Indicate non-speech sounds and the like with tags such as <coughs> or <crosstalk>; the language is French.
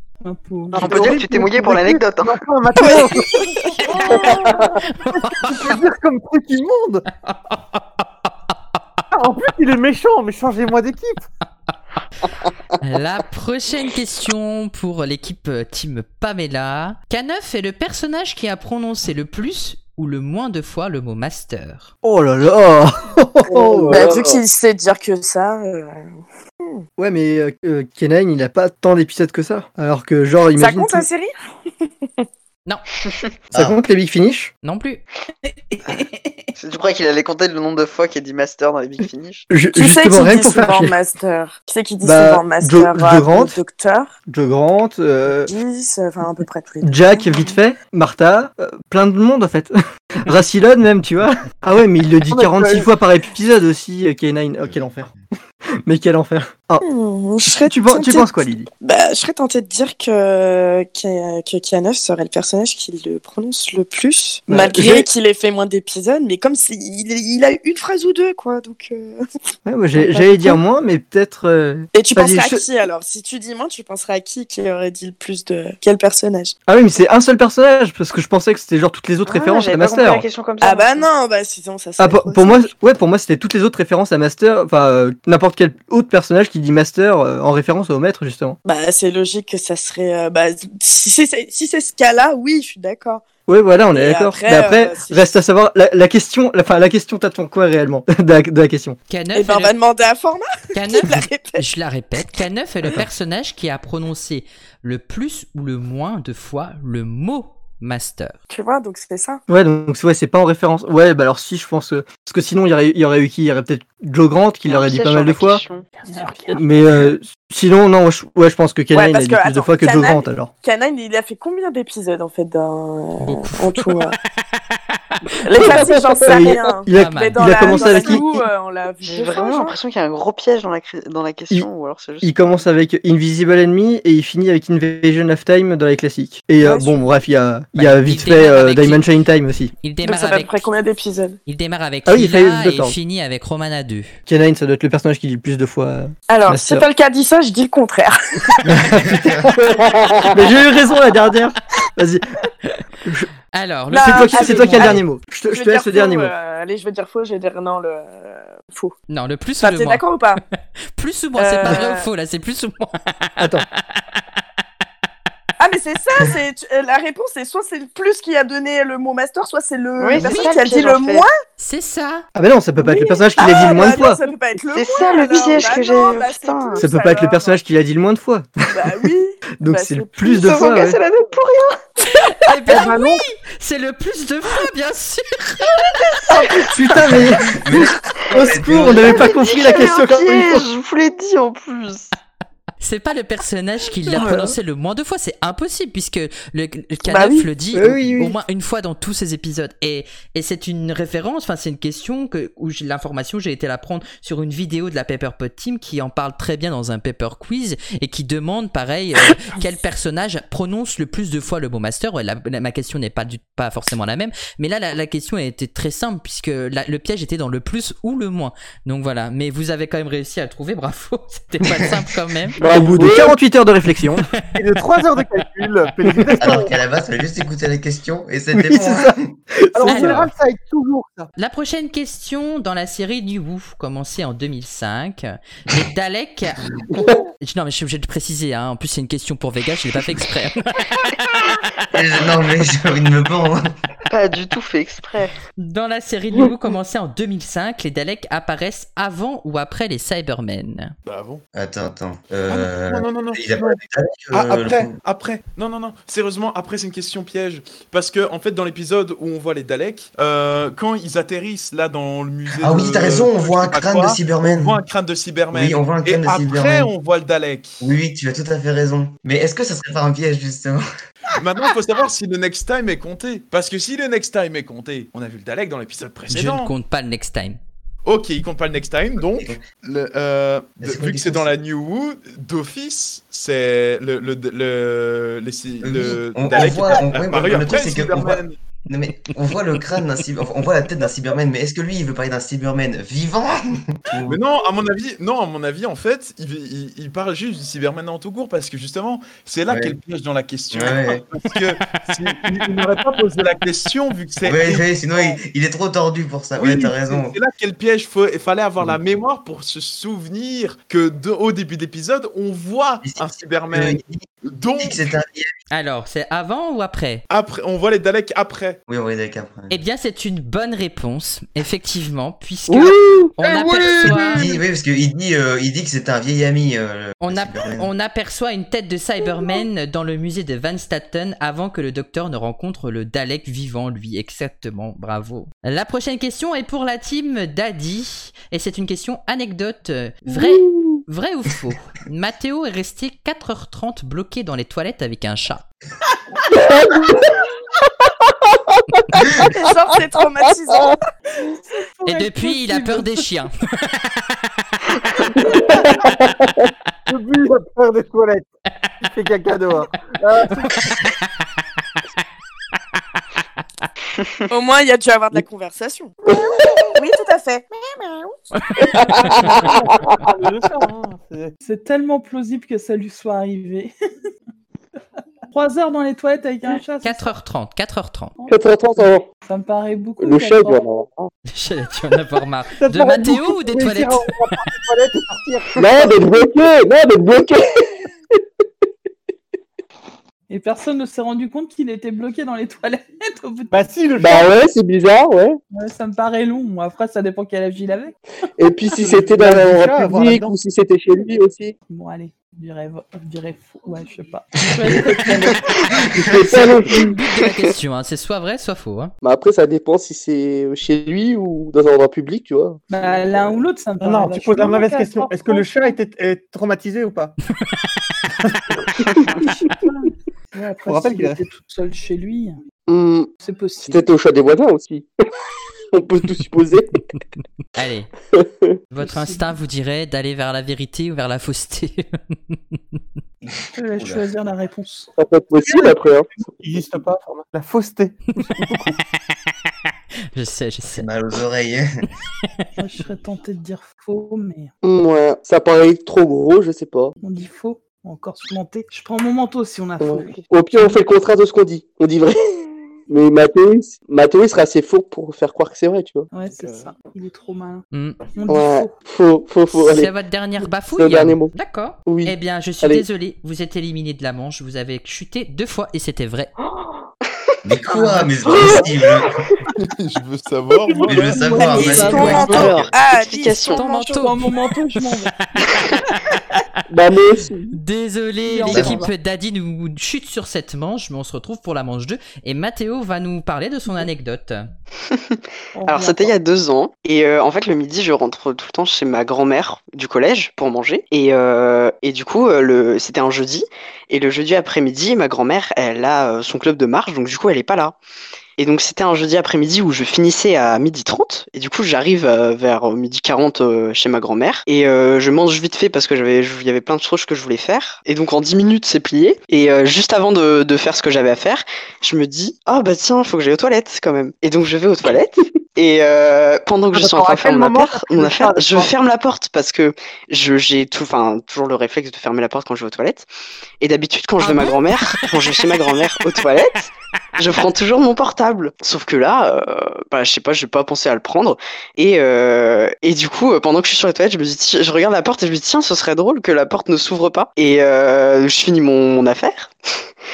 On peut dire que tu t'es mouillé pour l'anecdote. hein. Enfin, Mathéo Tu peux dire comme truc immonde Ah, En plus, il est méchant, mais changez-moi d'équipe <laughs> La prochaine question pour l'équipe euh, Team Pamela. K9 est le personnage qui a prononcé le plus ou le moins de fois le mot master. Oh là là <laughs> Oh, Bah, vu qu'il sait dire que ça. euh, Ouais, mais euh, euh, Kenane, il a pas tant d'épisodes que ça. Alors que, genre, Ça imagine. compte tout- la série Non. Ça compte les Big Finish Ah. Non plus. Tu crois qu'il allait compter le nombre de fois qu'il a dit master dans les big finish Je- Qui c'est justement, qui rien dit que pour faire souvent chier. master Qui c'est qui dit Bah, souvent Joe- master Joe euh, Grant. Docteur Joe Grant, euh, 10, enfin à peu près tous les deux. Jack, vite fait, Martha, euh, plein de monde en fait. <laughs> Racilon même, tu vois. Ah ouais, mais il le dit Ah, mais 46 ouais. <laughs> fois par épisode aussi, euh, K9. Oh, quel enfer. euh, mais quel enfer. Hmm, je serais tu, pen- tu tentée- penses quoi, Lily Bah, je serais tentée de dire que, que, que Keanu serait le personnage qui le prononce le plus, Ouais, malgré j'ai- qu'il ait fait moins d'épisodes, mais comme c'est- il, il a eu une phrase ou deux, quoi. Donc, euh, <laughs> Ouais, moi, j'ai- J'allais dire moins, mais peut-être. euh, Et tu pas dit- penserais à je- qui alors Si tu dis moins, tu penserais à qui qui aurait dit le plus de quel personnage Ah oui, mais c'est un seul personnage, parce que je pensais que c'était genre toutes les autres références à Master. Ah bah non, bah sinon ça serait. Ah, pour, pour moi, ouais, pour moi, c'était toutes les autres références à Master, enfin euh, n'importe quel autre personnage qui dit Master euh, en référence au maître justement. Bah c'est logique que ça serait. euh, bah, si c'est si c'est ce cas-là, oui, je suis d'accord. Ouais, voilà, on est Et d'accord. après, Mais après, euh, reste à savoir la, la question, la- enfin la question t'attends quoi réellement <laughs> de la, de la question. Et ben on va demander à Format. <laughs> je la répète, K9 est le personnage qui a prononcé le plus ou le moins de fois le mot master. Tu vois, donc c'est ça. Ouais, donc ouais, c'est pas en référence. Ouais, bah alors si, je pense que parce que sinon il y aurait, il y aurait eu qui, il y aurait peut-être Joe Grant qui l'aurait dit pas mal de fois. Mais euh, sinon, non, je- ouais, je pense que Kenan Ouais, il a parce dit que, plus de attends, fois que Joe Kanan- Grant alors. Kanan, il a fait combien d'épisodes en fait dans euh, en <laughs> tout euh Les classiques, j'en sais Euh, il- rien. il a- Mais dans <laughs> il a la- commencé dans la avec- Zulu, euh, on l'a vu J'ai deux fois, vraiment genre. l'impression qu'il y a un gros piège dans la, cri- dans la question. Ou alors c'est juste... Il commence avec Invisible Enemy et il finit avec Invasion of Time dans les classiques. Et euh, bon, bref, il y a, il y a vite fait démarre euh, avec Dimension in Time aussi. Il Donc démarre ça fait à peu avec, près combien d'épisodes il démarre avec Ah oui, il Lila fait le et temps. finit avec Romana 2. Kenan, ça doit être le personnage qui dit le plus de fois. euh, Alors, si Master. pas le cas dit ça, je dis le contraire. Mais Ah, j'ai eu raison la dernière. Vas-y. Je- <laughs> Alors, le- c'est toi qui, c'est toi qui as le dernier mot. Je te, je te laisse le dernier mot. euh, allez, je vais dire faux, je vais dire non, le euh, faux. Non, le plus Enfin, ou le T'es moins. d'accord ou pas <laughs> Plus ou moins, c'est pas vrai Euh, ou faux là, c'est plus ou moins. Attends. Ah, mais c'est ça, c'est tu- euh, la réponse c'est soit c'est le plus qui a donné le mot master, soit c'est le Oui, le c'est ça personnage qui a le dit piège, le en fait. moins. Ah, bah, C'est ça. Ah, mais non, ça peut pas être le personnage qui l'a dit le moins de fois. Ça peut pas être le C'est moins, ça le alors. piège Bah que j'ai. non, bah, c'est Putain. Ça peut pas être le personnage qui l'a dit le moins de fois. Bah oui. Donc c'est le <laughs> plus de Ils se sont fois. cassés ouais. la ben tête pour Eh ben bien oui, c'est le plus de fois, bien sûr. Putain, mais. <laughs> Au secours, on n'avait pas compris la question comme il faut. Je vous l'ai dit en plus. C'est pas le personnage qui Oh l'a là là. prononcé le moins de fois, c'est impossible puisque le, le K9 Bah oui. le dit Euh, au, oui, au oui. moins une fois dans tous ses épisodes. Et, et c'est une référence, enfin c'est une question que, où j'ai- l'information j'ai été la prendre sur une vidéo de la Pepperpot Team qui en parle très bien dans un paper quiz et qui <coughs> demande pareil euh, quel personnage prononce le plus de fois le mot master. Ouais, la- la- ma question n'est pas, du- pas forcément la même, mais là la, la question était très simple puisque la- le piège était dans le plus ou le moins. Donc voilà, mais vous avez quand même réussi à le trouver, bravo, <laughs> c'était pas simple quand même. Au bout de 48 heures de réflexion. Et de 3 heures <laughs> de calcul, Alors qu'à la base, fallait juste écouter la question et c'était Oui, bon. c'est hein. Alors, en Alors. général, ça aide toujours ça. La prochaine question dans la série New Woof, commencée en 2005. Les Daleks. ont- Non, mais je suis obligé de préciser, hein. en plus, c'est une question pour Vega, je l'ai pas fait exprès. Et je- <laughs> Non, mais j'ai envie de me pendre. Pas du tout fait exprès. Dans la série New Who commencée en 2005, les Daleks apparaissent avant ou après les Cybermen Bah avant. Attends, attends. Euh... Non, non, non, non. il a pas non. le- Ah, euh, le- après, après. Non, non, non. Sérieusement, après, c'est une question piège. Parce que, en fait, dans l'épisode où on voit les Daleks, euh, quand ils atterrissent là dans le musée. Ah de- oui, t'as raison, on je voit sais un pas crâne quoi, de Cyberman. On voit un crâne de Cyberman. Oui, on voit un crâne Et de Après, Cyberman. on voit le Dalek. Oui, oui, tu as tout à fait raison. Mais est-ce que ça serait pas un piège, justement <laughs> Maintenant, il faut savoir si le next time est compté. Parce que si le next time est compté, on a vu le Dalek dans l'épisode Je ne précédent. compte pas le next time. Ok, il compte pas le next time, donc le, euh, Mais de- c'est quoi vu la que c'est dans la New Who, d'office, c'est le le le le, le, le- Oui, on, on Dalek voit, est on- oui, apparu mais le après truc c'est que on voit, Superman. non, mais on voit le crâne d'un cyber, enfin, on voit la tête d'un cyberman, mais est-ce que lui il veut parler d'un cyberman vivant <laughs> Mais non, à mon avis, non, à mon avis, en fait, il, il, il parle juste du Cyberman en tout court parce que justement, c'est là Ouais. qu'elle piège dans la question. Ouais. Parce que si- il, il n'aurait pas posé la question vu que c'est. Ouais, ouais, sinon il, il est trop tordu pour ça. Oui, ouais, t'as c'est- raison. Mm. C'est là quel piège faut- il fallait avoir la mémoire pour se souvenir que de- au début d'épisode, on voit un Cyberman. Oui, Donc c'est un- Alors, c'est avant ou après après, on voit les Daleks après. Oui, on voit les après. Eh bien, c'est une bonne réponse, effectivement, puisque Ouh on aperçoit. Il dit- Eh oui, parce qu'il dit, euh, il dit que c'était un vieil <gasps> ami. euh, On, le ap- Cyberman. on aperçoit une tête de Cyberman dans le musée de Van Staten avant que le docteur ne rencontre le Dalek vivant, lui. Exactement, bravo. La prochaine question est pour la team Daddy. Et c'est une question anecdote. Vrai, vrai ou faux Matteo est resté 4h30 bloqué dans les toilettes avec un chat. Genre, c'est traumatisant. Et depuis, il a peur des chiens. Le but, il a peur des toilettes. Il fait caca dehors. Euh, Au moins, il y a dû avoir de la <laughs> conversation. oui, tout à fait. Ah, hein, C'est tellement plausible que ça lui soit arrivé. <laughs> 3 heures dans les toilettes avec un chat. 4h30, 4h30. 4h30 avant. Ça me paraît beaucoup. Le chef, d'accord. Chat, tu en as pas remarqué. Ça De paraît Mathéo beaucoup ou des de <laughs> toilettes plaisir Non, Eh, mais bloqué Non, mais bloqué Et personne ne s'est rendu compte qu'il était bloqué dans les <laughs> toilettes au bout de... Bah si, le Bah ouais, c'est bizarre, ouais. Ouais, ça me paraît long. Moi, après, ça dépend quel âge il avait. Et Ah, puis si c'était <laughs> dans Bah, déjà, la avoir public ou si c'était chez lui aussi. Bon, allez, je dirais, vo- je dirais fou. Ouais, je sais <laughs> pas. <laughs> C'est pas non plus. Le but de la question, hein, c'est soit vrai, soit faux. hein. Bah après, ça dépend si c'est euh, chez lui ou dans un endroit public, tu vois. Bah, l'un ou l'autre, ça me Non, paraît. non, tu poses la vachement mauvaise local, question. par Est-ce que le contre. chat était est traumatisé ou pas Ouais, On après, rappelle s'il qu'il a- était tout seul chez lui, Hmm, c'est possible. C'était au choix des voisins aussi. On peut tout supposer. <laughs> <laughs> Allez. Votre instinct vous dirait d'aller vers la vérité ou vers la <laughs> fausseté. Je vais choisir la <laughs> réponse. Ça peut être possible après. Hein. Il n'existe pas. format. La fausseté. <laughs> je sais, je sais. Mal aux oreilles. Moi, je serais tenté de dire faux, mais Hmm, <laughs> ouais, ça paraît trop gros, je sais pas. on dit faux. On va Encore se planter. Je prends mon manteau si on a faux. Ouais. Au pire, on fait le contraire de ce qu'on dit. On dit vrai. <laughs> Mais Mathéo, il- Mathéo, il sera assez faux pour faire croire que c'est vrai, tu vois. Ouais, c'est ça. Il est trop malin. Hmm. On dit Ouais, faux. faux, faux, faux. Allez. C'est votre dernière C'est bafouille. le dernier mot. D'accord. Oui. Eh bien, je suis Allez. désolé, vous êtes éliminé de la manche, vous avez chuté deux fois et c'était vrai. Oh, Mais quoi <laughs> Mais c'est pas possible Je veux savoir. moi. Mais je veux savoir. Alice, vas-y, ton ouais. menton. Ah, Alice, Explication. ton Ton menton. manteau. Dans mon manteau, je m'en vais. <laughs> Bah, moi aussi. Désolé, Il est en l'équipe d'Adi nous chute sur cette manche, mais on se retrouve pour la manche 2 et Mathéo va nous parler de son anecdote. On Alors, revient c'était il y pas. a deux ans. Et euh, en fait, le midi, je rentre tout le temps chez ma grand-mère du collège pour manger. Et, euh, et du coup, euh, le, c'était un jeudi. Et le jeudi après-midi, ma grand-mère, elle a euh, son club de marche. Donc, du coup, elle est pas là. Et donc, c'était un jeudi après-midi où je finissais à midi 30. Et du coup, j'arrive euh, vers midi 40 euh, chez ma grand-mère. Et euh, je mange vite fait parce que j'avais, je- il y avait plein de choses que je voulais faire. Et donc, en 10 minutes, c'est plié. Et euh, juste avant de, de faire ce que j'avais à faire, je me dis, ah bah tiens, faut que j'aille aux toilettes quand même. Et donc, je vais aux toilettes. Et euh, pendant que je suis en train Attends, à de quel faire mon moment affaire, t'as mon fait affaire, ça, je toi ferme la porte parce que je j'ai tout, enfin toujours le réflexe de fermer la porte quand je vais aux toilettes. Et d'habitude, quand je Ah vais à ma bon grand-mère, <laughs> quand je vais chez ma grand-mère aux toilettes, je prends toujours mon portable. Sauf que là, euh, bah, je sais pas, je vais pas penser à le prendre. Et, euh, et du coup, euh, pendant que je suis sur les toilettes, je me dis, ti- je regarde la porte et je me dis, tiens, ce serait drôle que la porte ne s'ouvre pas. Et euh, je finis mon, mon affaire.